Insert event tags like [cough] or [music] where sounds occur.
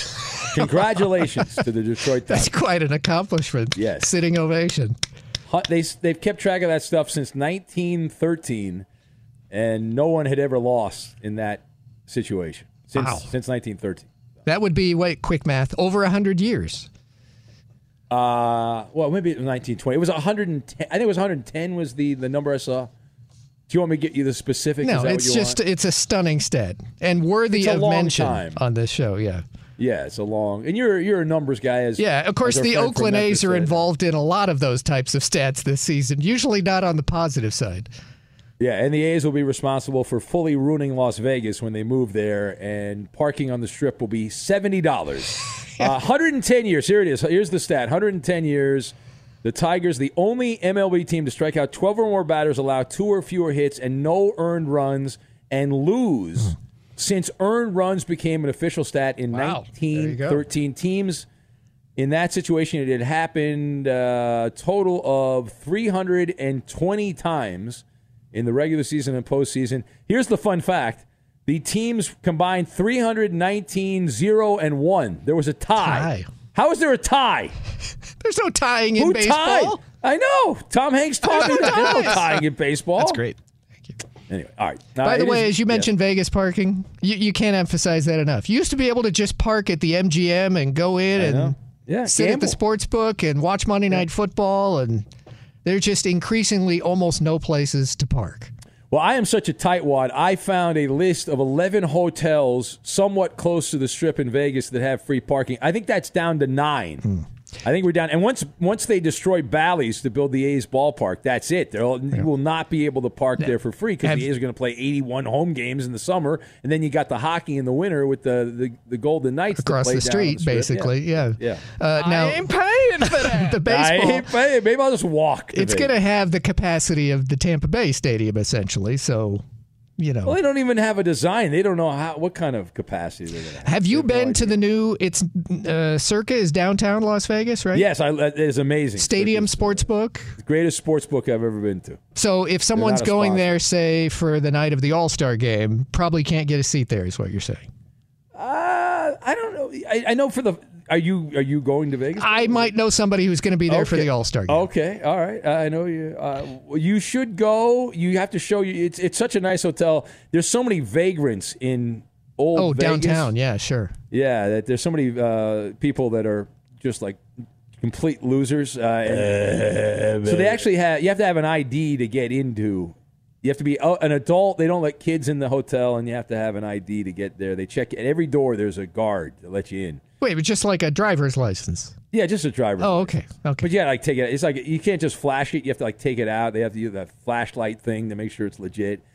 Congratulations to the Detroit That's quite an accomplishment. Yes. Sitting ovation. They, they've kept track of that stuff since 1913. and no one had ever lost in that situation since Wow. since 1913. That would be wait, quick math, over hundred years. Uh, well, maybe it was 1920. It was 110. I think it was 110 was the the number I saw. Do you want me to get you the specific? No, it's just want? it's a stunning stat and worthy It's of mention time. on this show. Yeah, yeah, it's a long. And you're you're a numbers guy, as yeah. Of course, the Oakland A's are involved in a lot of those types of stats this season. Usually not on the positive side. Yeah, and the A's will be responsible for fully ruining Las Vegas when they move there, and parking on the strip will be seventy dollars. [laughs] uh, 110 years. Here it is. Here's the stat. 110 years. The Tigers, the only MLB team to strike out 12 or more batters, allow two or fewer hits and no earned runs, and lose since earned runs became an official stat in Wow. There you go. 1913 teams. In that situation, it had happened a total of 320 times in the regular season and postseason. Here's the fun fact the teams combined 319 0 and 1. There was a tie. Tie. How is there a tie? [laughs] There's no tying in Who baseball. tied? I know. Tom Hanks taught me that. There's no tying in baseball. That's great. Anyway, all right. By Uh, the way, is- as you yeah. mentioned Vegas parking, you, you can't emphasize that enough. You used to be able to just park at the MGM and go in I and know. Yeah, sit at the sports book and watch Monday Night Football, and there's just increasingly almost no places to park. Well, I am such a tightwad. I found a list of 11 hotels somewhat close to the strip in Vegas that have free parking. I think that's down to nine. Hmm. I think we're down. And once once they destroy Bally's to build the A's ballpark, that's it. They'll, You will not be able to park there for free because the A's are going to play 81 home games in the summer. And then you got the hockey in the winter with the, the, the Golden Knights Across play the street, strip. basically. Yeah. Yeah. Uh, now, paying for [laughs] that. the I baseball. ain't paying. Maybe I'll just walk. to It's going to have the capacity of the Tampa Bay Stadium, essentially. So, you know. Well, they don't even have a design. They don't know how what kind of capacity they're going to have. have you been to the new? It's uh, Circa is downtown Las Vegas, right? Yes, I, it is amazing. Stadium sports book. Greatest sports book I've ever been to. So if someone's going sponsor. there, say for the night of the All Star game, probably can't get a seat there, is what you're saying. Uh, I don't know. I, I know for the. Are you are you going to Vegas? I might know somebody who's going to be there for the All Star game. Okay, all right. I know you. Uh, you should go. You have to show you. It's it's such a nice hotel. There's so many vagrants in old. Oh, Vegas. downtown. Yeah, sure. Yeah, that there's so many uh, people that are just like complete losers. Uh, and- [laughs] so they actually have. You have to have an ID to get into. You have to be uh, an adult. They don't let kids in the hotel, and you have to have an ID to get there. They check at every door. There's a guard to let you in. Wait, but just like a driver's license. Yeah, just a driver. Oh, okay. Okay. But yeah, like take it. It's like you can't just flash it. You have to like take it out. They have to use that flashlight thing to make sure it's legit.